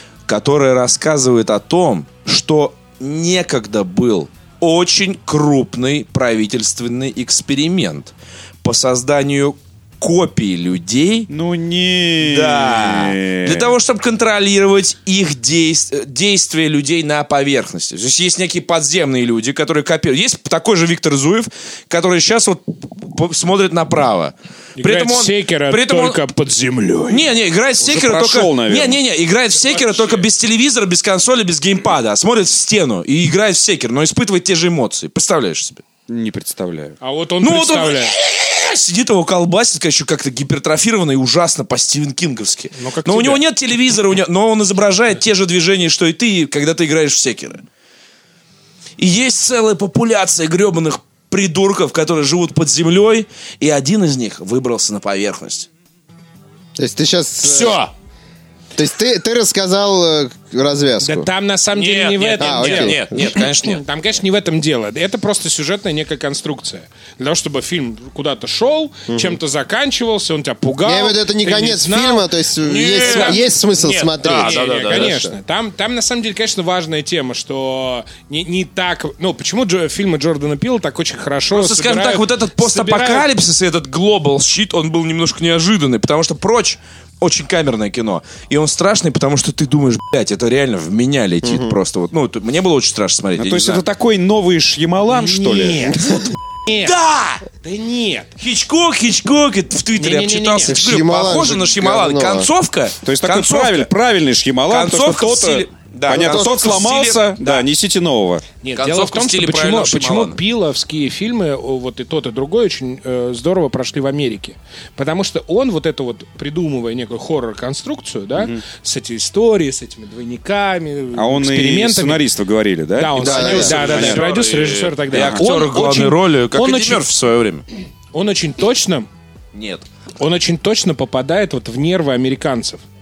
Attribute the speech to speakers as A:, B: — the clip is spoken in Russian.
A: которая рассказывает о том, что некогда был очень крупный правительственный эксперимент по созданию копий людей,
B: Ну не.
A: да. Для того, чтобы контролировать их дейс- э, действия людей на поверхности. То есть есть некие подземные люди, которые копируют. Есть такой же Виктор Зуев, который сейчас вот п- смотрит направо.
C: Играет Секера
A: при этом он-
C: только под землей.
A: не, не, играет в секера
B: прошел,
A: только...
B: наверное.
A: Не, не, не, играет в секера только без телевизора, без консоли, без геймпада. А смотрит в стену и играет в секер, но испытывает те же эмоции. Представляешь себе?
B: Не представляю.
C: А вот он
A: Ну вот он
C: представляет.
A: А сидит его колбасит, конечно, как-то гипертрофированно и ужасно по Стивен Кинговски.
C: Ну, как
A: но у
C: тебя.
A: него нет телевизора, у него, но он изображает те же движения, что и ты, когда ты играешь в секеры. И есть целая популяция гребаных придурков, которые живут под землей, и один из них выбрался на поверхность.
D: То есть ты сейчас...
A: Все!
D: То есть ты, ты рассказал э, развязку.
C: Да там на самом деле
A: Нет,
C: не в
A: нет,
C: этом
D: А,
C: дело.
D: окей.
A: нет, нет, конечно, нет.
C: Там, конечно, не в этом дело. Это просто сюжетная некая конструкция. Для того, чтобы фильм куда-то шел, чем-то заканчивался, он тебя пугал.
D: Я имею в виду, это не
C: ты
D: конец
C: знал.
D: фильма, то есть э,
C: Нет.
D: есть см- есть смысл
C: Нет,
D: смотреть.
C: да, да,
A: да,
C: да,
A: да,
C: конечно. Там, там на самом деле, конечно, важная тема, что не, не так... Ну, почему Джо- фильмы Джордана Пила так очень хорошо
B: Ну,
A: Просто, скажем
C: собирают-
A: так, вот этот
C: собирают-
A: постапокалипсис и этот глобал щит, он был немножко неожиданный, потому что прочь очень камерное кино. И он страшный, потому что ты думаешь, блядь, это реально в меня летит просто. Вот, ну, т- мне было очень страшно смотреть. я
B: Ну, То
A: не
B: есть
A: знаю.
B: это такой новый Шьямалан, что ли?
C: Нет. Нет.
A: Да!
C: Да нет.
A: Хичкок, Хичкок, это в Твиттере
C: Не-не-не-не.
A: обчитался. Говорю,
D: Шьямалан
A: Похоже
D: же
A: на Шьямалан.
D: говно.
A: Концовка.
B: То есть такой
A: концовка-
B: правиль- правильный Шьямалан, то, что
A: Концовка в
B: кто-то...
A: стиле- да,
B: понятно,
A: концовка
B: тот
A: в стиле-
B: сломался, да, несите нового.
C: Нет,
A: Концовка
C: дело в том,
A: в стиле
C: что почему,
A: правильного
C: почему
A: Шьямалана.
C: пиловские фильмы, о, вот и тот, и другой, очень э, здорово прошли в Америке. Потому что он, вот это вот, придумывая некую хоррор-конструкцию, да, с этой историей, с этими двойниками,
B: А он и
C: экспериментами.
B: сценаристу говорили, да?
C: Да, он
D: Да,
C: сценарист,
D: да,
C: да, да, да,
A: Режиссер
C: продюсер,
A: и-
C: режиссер и так
A: И
C: далее.
A: актеры
C: Он
A: главной
C: очень-
A: роли, как
C: он
A: и
C: очень-
A: Димер в свое время.
C: Он очень точно
A: Нет.
C: он очень точно попадает вот в нервы американцев.